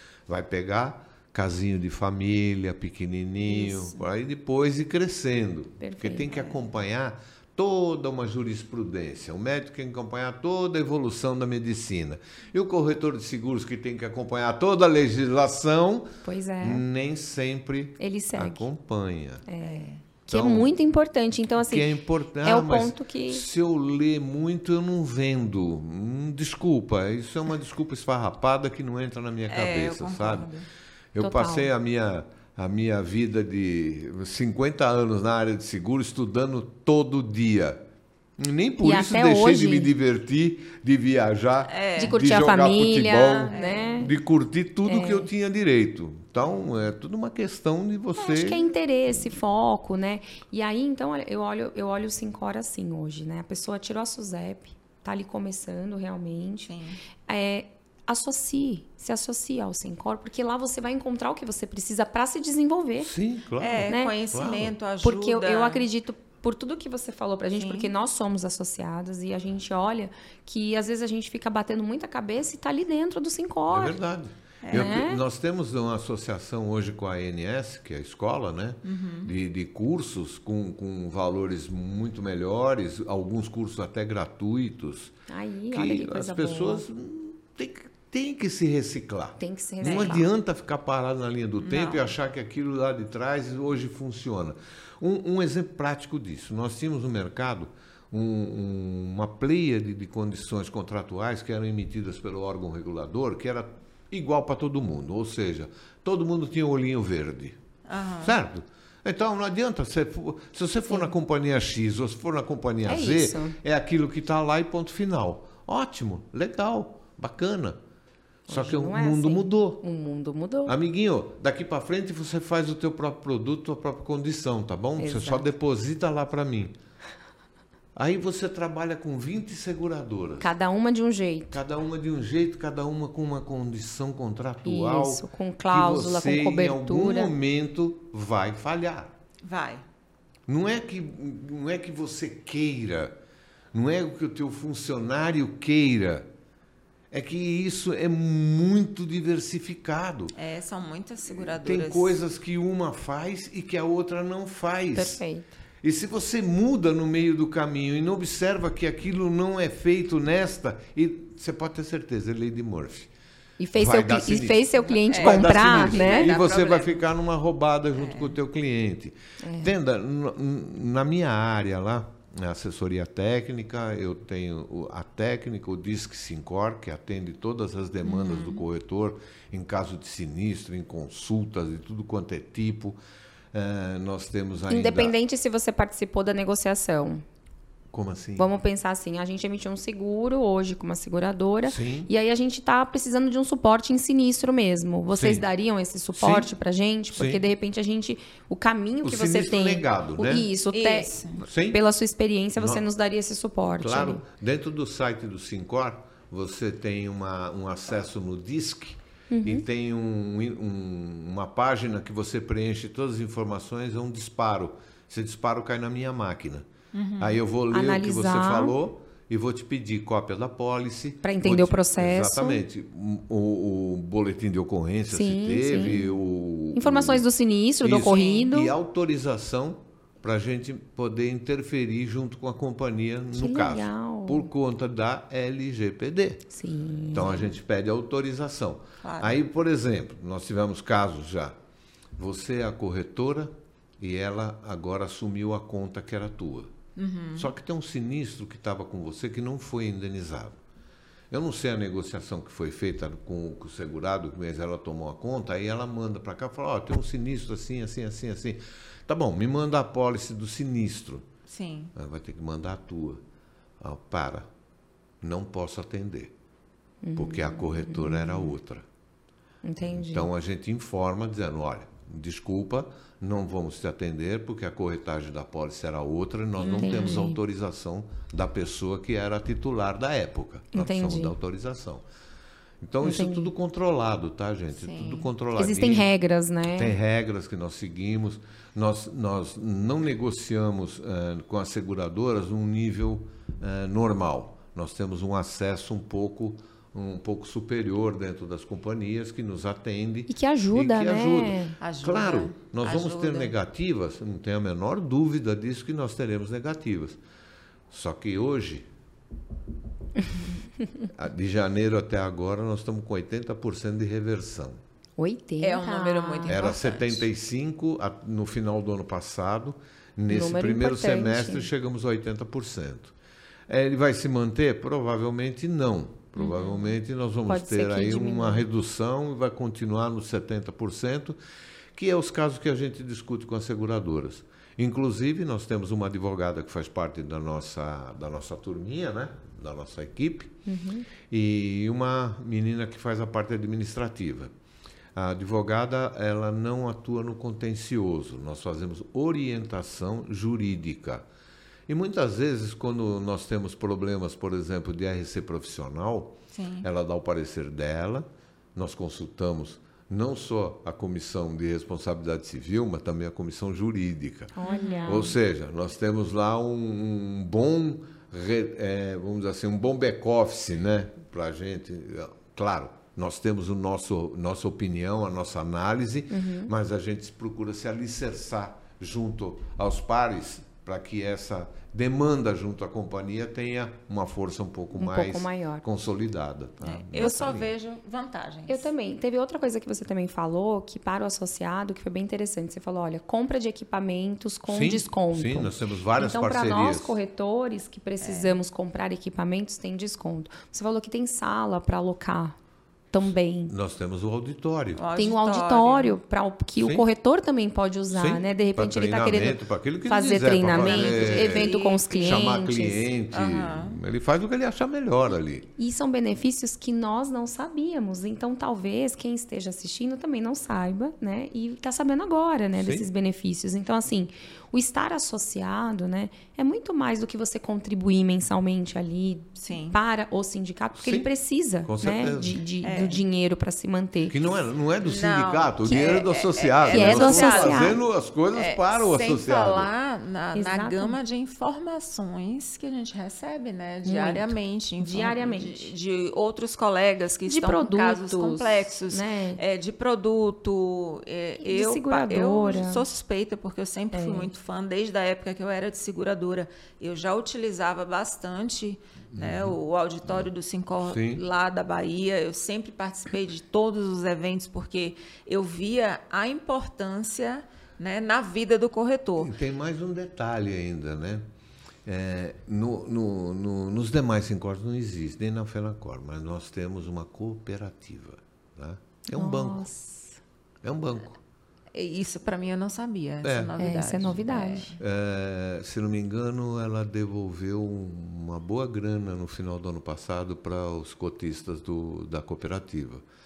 Vai pegar casinho de família, pequenininho, Isso. aí depois ir crescendo. Perfeito. Porque tem que acompanhar toda uma jurisprudência, o médico tem que acompanhar toda a evolução da medicina. E o corretor de seguros que tem que acompanhar toda a legislação, pois é. nem sempre ele segue. acompanha. É. Que é então, é muito importante. Então, assim, que é, importante. é ah, o ponto que. Se eu ler muito, eu não vendo. Hum, desculpa, isso é uma desculpa esfarrapada que não entra na minha cabeça, é, eu sabe? Eu Total. passei a minha a minha vida de 50 anos na área de seguro estudando todo dia. Nem por e isso deixei hoje, de me divertir, de viajar, é. de curtir de jogar a família, futebol, né? de curtir tudo é. que eu tinha direito. Então, é tudo uma questão de você. Eu acho que é interesse, foco, né? E aí, então, eu olho, eu olho o Sincor assim hoje, né? A pessoa tirou a SUSEP, tá ali começando realmente. Sim. É, associe, se associe ao Sencor, porque lá você vai encontrar o que você precisa para se desenvolver. Sim, claro. É, né? conhecimento, claro. ajuda. Porque eu, eu acredito por tudo que você falou pra gente, Sim. porque nós somos associadas e a gente olha que às vezes a gente fica batendo muita cabeça e tá ali dentro do Sincor. É verdade. É. Eu, nós temos uma associação hoje com a ANS, que é a escola, né? Uhum. De, de, cursos com, com valores muito melhores, alguns cursos até gratuitos. Aí, que olha que coisa as pessoas têm que tem que se reciclar. Tem que se reciclar. Não adianta ficar parado na linha do tempo Não. e achar que aquilo lá de trás hoje funciona. Um, um exemplo prático disso: nós tínhamos no mercado um, um, uma pleia de, de, condições contratuais que eram emitidas pelo órgão regulador, que era igual para todo mundo, ou seja, todo mundo tinha o olhinho verde. Uhum. Certo? Então não adianta, se, se você for Sim. na companhia X ou se for na companhia é Z, isso. é aquilo que está lá e ponto final. Ótimo, legal, bacana. Só que o é mundo assim. mudou. O mundo mudou. Amiguinho, daqui para frente você faz o teu próprio produto, a própria condição, tá bom? Exato. Você só deposita lá para mim. Aí você trabalha com 20 seguradoras. Cada uma de um jeito. Cada uma de um jeito, cada uma com uma condição contratual. Isso, com cláusula, você, com cobertura. Em algum momento vai falhar. Vai. Não é que não é que você queira, não é que o teu funcionário queira é que isso é muito diversificado. É, são muitas seguradoras. Tem coisas que uma faz e que a outra não faz. Perfeito. E se você muda no meio do caminho e não observa que aquilo não é feito nesta, e você pode ter certeza, é lei de Murphy. E fez, seu, e fez seu cliente é, comprar, né? E você problema. vai ficar numa roubada junto é. com o teu cliente. É. Entenda, na minha área lá, assessoria técnica, eu tenho a técnica, o DISC Sincor, que atende todas as demandas uhum. do corretor em caso de sinistro, em consultas de tudo quanto é tipo. Uh, nós temos ainda... Independente se você participou da negociação. Como assim? Vamos pensar assim, a gente emitiu um seguro hoje com uma seguradora Sim. e aí a gente está precisando de um suporte em sinistro mesmo. Vocês Sim. dariam esse suporte para gente? Porque Sim. de repente a gente, o caminho o que você tem, negado, né? isso, isso. Te, pela sua experiência você nos daria esse suporte. Claro, ali. dentro do site do Sincor você tem uma, um acesso no DISC uhum. e tem um, um, uma página que você preenche todas as informações, é um disparo. Esse disparo cai na minha máquina. Uhum. Aí eu vou ler Analisar. o que você falou e vou te pedir cópia da pólice. Para entender te, o processo. Exatamente. O, o, boletim de ocorrência sim, se teve. O, Informações o, do sinistro, isso, do ocorrido. E autorização para a gente poder interferir junto com a companhia que no legal. caso. Por conta da LGPD. Sim. Então a gente pede autorização. Claro. Aí, por exemplo, nós tivemos casos já. Você é a corretora e ela agora assumiu a conta que era tua. Uhum. Só que tem um sinistro que estava com você que não foi indenizado. Eu não sei a negociação que foi feita com, com o segurado, mas ela tomou a conta, aí ela manda para cá e fala, ó, oh, tem um sinistro assim, assim, assim, assim. Tá bom, me manda a pólice do sinistro. Sim. Ela vai ter que mandar a tua. Ah, para, não posso atender, uhum. porque a corretora uhum. era outra. Entendi. Então a gente informa dizendo, olha, desculpa, não vamos te atender porque a corretagem da pólice era outra e nós Entendi. não temos autorização da pessoa que era titular da época. Nós Entendi. precisamos da autorização. Então, Entendi. isso é tudo controlado, tá, gente? Sim. Tudo controlado. Existem regras, né? Tem regras que nós seguimos. Nós, nós não negociamos uh, com as seguradoras um nível uh, normal. Nós temos um acesso um pouco um pouco superior dentro das companhias que nos atende e que ajuda, e que né? Ajuda. Claro, nós ajuda. vamos ter negativas, não tenho a menor dúvida disso que nós teremos negativas. Só que hoje, de janeiro até agora, nós estamos com 80% de reversão. 80? É um número muito importante. Era 75 no final do ano passado. Nesse número primeiro importante. semestre chegamos a 80%. É, ele vai se manter? Provavelmente não. Provavelmente nós vamos Pode ter aí diminua. uma redução e vai continuar nos 70%, que é os casos que a gente discute com as seguradoras. Inclusive, nós temos uma advogada que faz parte da nossa, da nossa turminha, né? da nossa equipe, uhum. e uma menina que faz a parte administrativa. A advogada ela não atua no contencioso, nós fazemos orientação jurídica. E muitas vezes, quando nós temos problemas, por exemplo, de RC profissional, Sim. ela dá o parecer dela, nós consultamos não só a comissão de responsabilidade civil, mas também a comissão jurídica. Olha. Ou seja, nós temos lá um, um bom, é, vamos dizer assim, um bom back-office, né, para a gente. Claro, nós temos o nosso nossa opinião, a nossa análise, uhum. mas a gente procura se alicerçar junto aos pares para que essa demanda junto à companhia tenha uma força um pouco um mais pouco maior. consolidada. Tá? É, eu só vejo vantagens. Eu também. Teve outra coisa que você também falou, que para o associado, que foi bem interessante. Você falou, olha, compra de equipamentos com sim, desconto. Sim, nós temos várias então, parcerias. Então, para nós corretores que precisamos é. comprar equipamentos, tem desconto. Você falou que tem sala para alocar também. Nós temos o auditório. O Tem um auditório para que Sim. o corretor também pode usar, Sim. né? De repente ele está querendo que fazer quiser, treinamento, fazer, evento com os clientes, chamar cliente, uhum. ele faz o que ele achar melhor ali. E são benefícios que nós não sabíamos. Então talvez quem esteja assistindo também não saiba, né? E está sabendo agora, né? Sim. Desses benefícios. Então assim, o estar associado, né, é muito mais do que você contribuir mensalmente ali Sim. para o sindicato, porque Sim. ele precisa né, de, de é. Do dinheiro para se manter. Que não é, não é do sindicato, não, o dinheiro é, é do associado. É, é, é do associado. fazendo as coisas é, para o sem associado. falar na, na, gama de informações que a gente recebe, né, diariamente. Diariamente. De, de, outros colegas que de estão produtos, com casos complexos, né? É, de produto. É, de eu, eu sou suspeita, porque eu sempre fui muito fã desde a época que eu era de seguradora. Eu já utilizava bastante né, uhum. o auditório do Sincor lá da Bahia. Eu sempre participei de todos os eventos porque eu via a importância né, na vida do corretor. E tem mais um detalhe ainda, né? É, no, no, no, nos demais Sincors não existe, nem na Fenacor, mas nós temos uma cooperativa. Tá? É um Nossa. banco. É um banco. Isso para mim eu não sabia. Essa é. novidade. É, essa é novidade. É. se não me engano, ela devolveu uma boa grana no final do ano passado para os cotistas do, da cooperativa.